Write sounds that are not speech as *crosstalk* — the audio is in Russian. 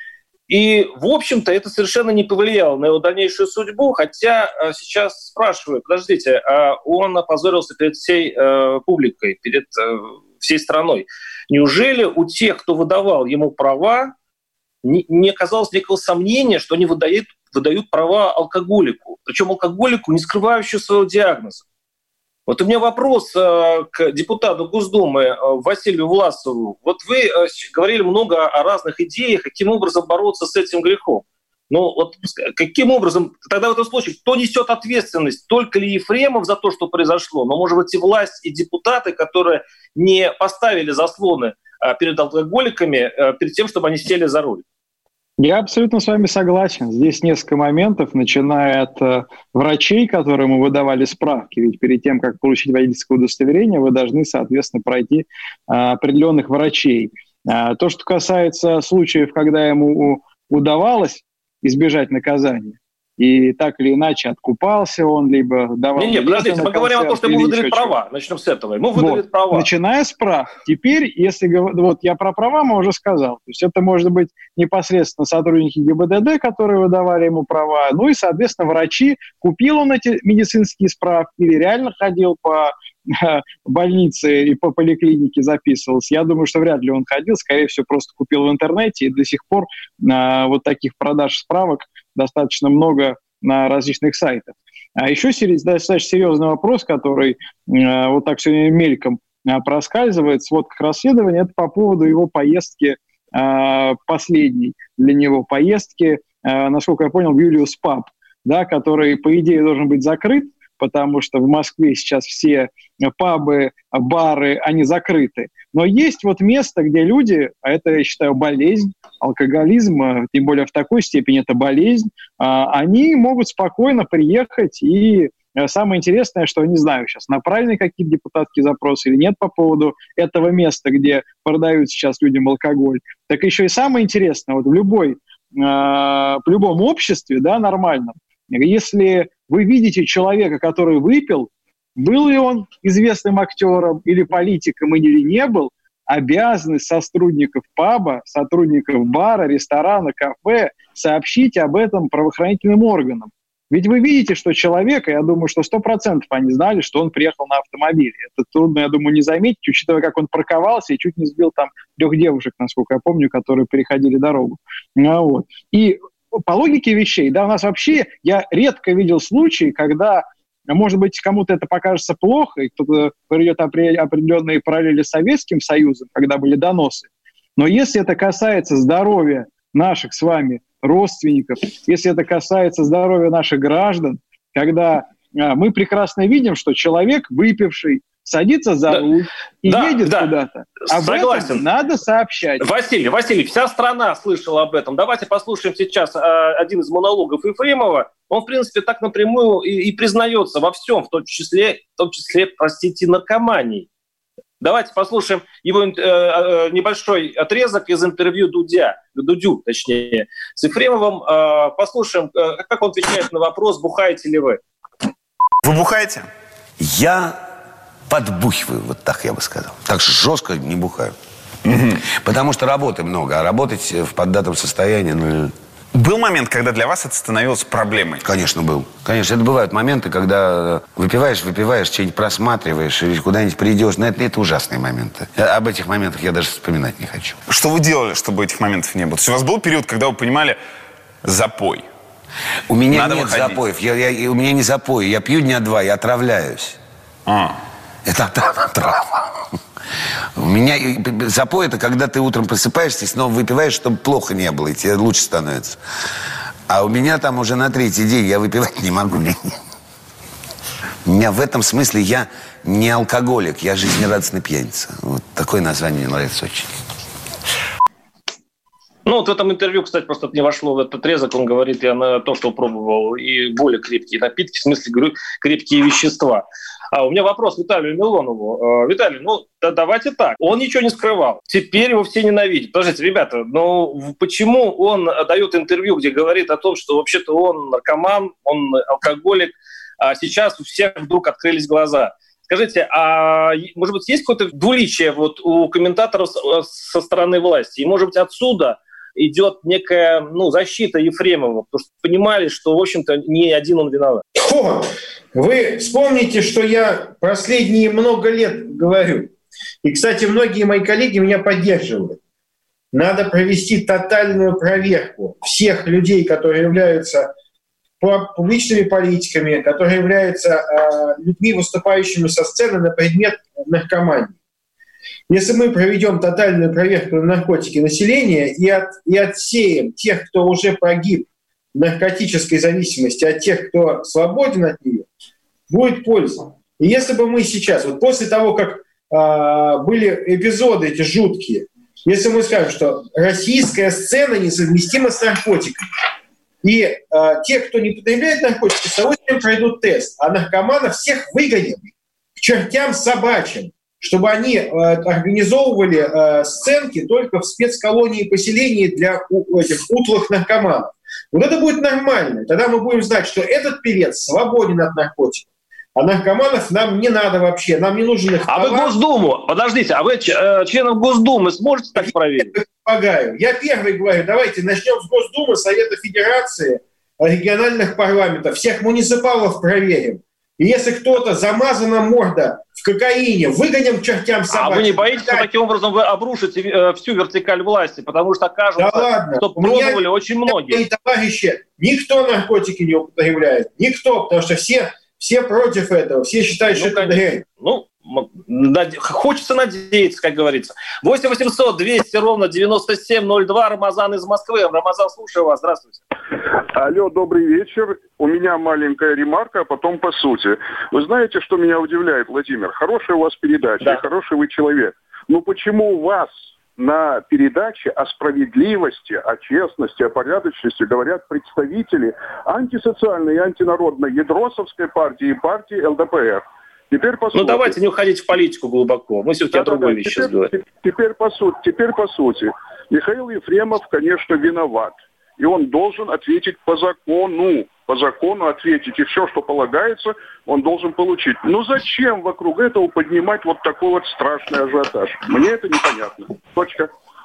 и, в общем-то, это совершенно не повлияло на его дальнейшую судьбу, хотя э, сейчас спрашиваю, подождите, а он опозорился перед всей э, публикой, перед всей страной. Неужели у тех, кто выдавал ему права, не, не оказалось никакого сомнения, что они выдают, выдают права алкоголику, причем алкоголику, не скрывающему своего диагноза? Вот у меня вопрос э, к депутату Госдумы э, Василию Власову. Вот вы э, говорили много о разных идеях, каким образом бороться с этим грехом. Ну вот каким образом, тогда в этом случае, кто несет ответственность? Только ли Ефремов за то, что произошло? Но, может быть, и власть, и депутаты, которые не поставили заслоны перед алкоголиками, перед тем, чтобы они сели за руль? Я абсолютно с вами согласен. Здесь несколько моментов, начиная от э, врачей, которым мы выдавали справки. Ведь перед тем, как получить водительское удостоверение, вы должны, соответственно, пройти э, определенных врачей. Э, то, что касается случаев, когда ему удавалось избежать наказания, и так или иначе откупался он, либо давал... Не, не, подождите, мы говорим о том, что ему выдали права. Начнем с этого. Ему выдали вот. права. Начиная с прав. Теперь, если... Вот я про права мы уже сказал. То есть это может быть непосредственно сотрудники ГИБДД, которые выдавали ему права, ну и, соответственно, врачи. Купил он эти медицинские справки или реально ходил по *laughs* больнице и по поликлинике записывался. Я думаю, что вряд ли он ходил, скорее всего, просто купил в интернете, и до сих пор э, вот таких продаж справок достаточно много на различных сайтах. А еще достаточно серьезный вопрос, который э, вот так сегодня мельком э, проскальзывает в сводках расследования, это по поводу его поездки, э, последней для него поездки, насколько я понял, в Юлиус Паб, да, который, по идее, должен быть закрыт, потому что в Москве сейчас все пабы, бары, они закрыты. Но есть вот место, где люди, а это, я считаю, болезнь, алкоголизм, а, тем более в такой степени это болезнь, а, они могут спокойно приехать и э, Самое интересное, что не знаю сейчас, направлены какие-то депутатские запросы или нет по поводу этого места, где продают сейчас людям алкоголь. Так еще и самое интересное, вот в любой, в любом обществе, да, нормальном, если вы видите человека, который выпил, был ли он известным актером или политиком или не был, обязаны сотрудников паба, сотрудников бара, ресторана, кафе сообщить об этом правоохранительным органам. Ведь вы видите, что человека, я думаю, что 100% они знали, что он приехал на автомобиле. Это трудно, я думаю, не заметить, учитывая, как он парковался и чуть не сбил там трех девушек, насколько я помню, которые переходили дорогу. Ну, вот. И по логике вещей, да, у нас вообще, я редко видел случаи, когда, может быть, кому-то это покажется плохо, и кто-то проведет определенные параллели с Советским Союзом, когда были доносы. Но если это касается здоровья наших с вами родственников, если это касается здоровья наших граждан, когда а, мы прекрасно видим, что человек, выпивший, садится за да. руль и да, едет да. куда-то. Об Согласен. этом надо сообщать. Василий, Василий, вся страна слышала об этом. Давайте послушаем сейчас э, один из монологов Ефремова. Он, в принципе, так напрямую и, и признается во всем, в том числе, в том числе, простите, наркомании. Давайте послушаем его э, э, небольшой отрезок из интервью Дудя, Дудю, точнее, с Ефремовым. Э, послушаем, э, как он отвечает на вопрос, бухаете ли вы. Вы бухаете? Я подбухиваю, вот так я бы сказал. Так жестко не бухаю. Угу. Потому что работы много, а работать в поддатом состоянии, ну... Был момент, когда для вас это становилось проблемой? Конечно, был. Конечно, это бывают моменты, когда выпиваешь, выпиваешь, что-нибудь просматриваешь или куда-нибудь придешь. Но это, это ужасные моменты. Об этих моментах я даже вспоминать не хочу. Что вы делали, чтобы этих моментов не было? То есть у вас был период, когда вы понимали запой? У меня Надо нет выходить. запоев. Я, я, у меня не запой. Я пью дня два, я отравляюсь. А. Это трава. У меня запой это когда ты утром просыпаешься и снова выпиваешь, чтобы плохо не было, и тебе лучше становится. А у меня там уже на третий день я выпивать не могу. *laughs* У меня в этом смысле я не алкоголик, я жизнерадостный пьяница. Вот такое название мне нравится очень. Ну, вот в этом интервью, кстати, просто не вошло в этот отрезок, он говорит, я на то, что пробовал и более крепкие напитки, в смысле, говорю, крепкие вещества. А у меня вопрос Виталию Милонову. Э, Виталий, ну да, давайте так. Он ничего не скрывал. Теперь его все ненавидят. Подождите, ребята, ну почему он дает интервью, где говорит о том, что вообще-то он наркоман, он алкоголик, а сейчас у всех вдруг открылись глаза? Скажите, а может быть есть какое-то двуличие вот у комментаторов со стороны власти? И может быть отсюда идет некая ну, защита Ефремова, потому что понимали, что, в общем-то, не один он виноват. О, вы вспомните, что я последние много лет говорю. И, кстати, многие мои коллеги меня поддерживают. Надо провести тотальную проверку всех людей, которые являются публичными политиками, которые являются э, людьми, выступающими со сцены на предмет наркомании. Если мы проведем тотальную проверку на наркотики населения и, от, и отсеем тех, кто уже погиб в наркотической зависимости, от тех, кто свободен от нее, будет польза. И если бы мы сейчас, вот после того, как э, были эпизоды эти жуткие, Если мы скажем, что российская сцена несовместима с наркотиками, и э, те, кто не потребляет наркотики, с удовольствием пройдут тест, а наркоманов всех выгонят к чертям собачьим, чтобы они э, организовывали э, сценки только в спецколонии поселений для у, этих утлых наркоманов. Вот это будет нормально. Тогда мы будем знать, что этот певец свободен от наркотиков. А наркоманов нам не надо вообще, нам не нужен их. А вы Госдуму, подождите, а вы э, членов Госдумы сможете так проверить? Я помогаю. Я первый говорю, давайте начнем с Госдумы, Совета Федерации, региональных парламентов, всех муниципалов проверим. И если кто-то замазана морда в кокаине, выгоним чертям собак. А вы не боитесь, что таким образом вы обрушите э, всю вертикаль власти? Потому что окажется, да ладно. что пробовали очень многие. Мои товарищи, никто наркотики не употребляет. Никто, потому что все все против этого, все считают, ну, что это дрянь. Ну, хочется надеяться, как говорится. 8 800 200 ровно 9702. Рамазан из Москвы. Рамазан, слушаю вас. Здравствуйте. Алло, добрый вечер. У меня маленькая ремарка, а потом по сути. Вы знаете, что меня удивляет, Владимир? Хорошая у вас передача, да. хороший вы человек. Но почему у вас на передаче о справедливости, о честности, о порядочности говорят представители антисоциальной и антинародной Ядросовской партии и партии ЛДПР. Теперь по ну, сути. Ну давайте не уходить в политику глубоко. Мы все-таки да, о другой да, вещи теперь, говорим. Теперь по сути. Теперь по сути. Михаил Ефремов, конечно, виноват. И он должен ответить по закону по закону ответить, и все, что полагается, он должен получить. Ну зачем вокруг этого поднимать вот такой вот страшный ажиотаж? Мне это непонятно. Точка.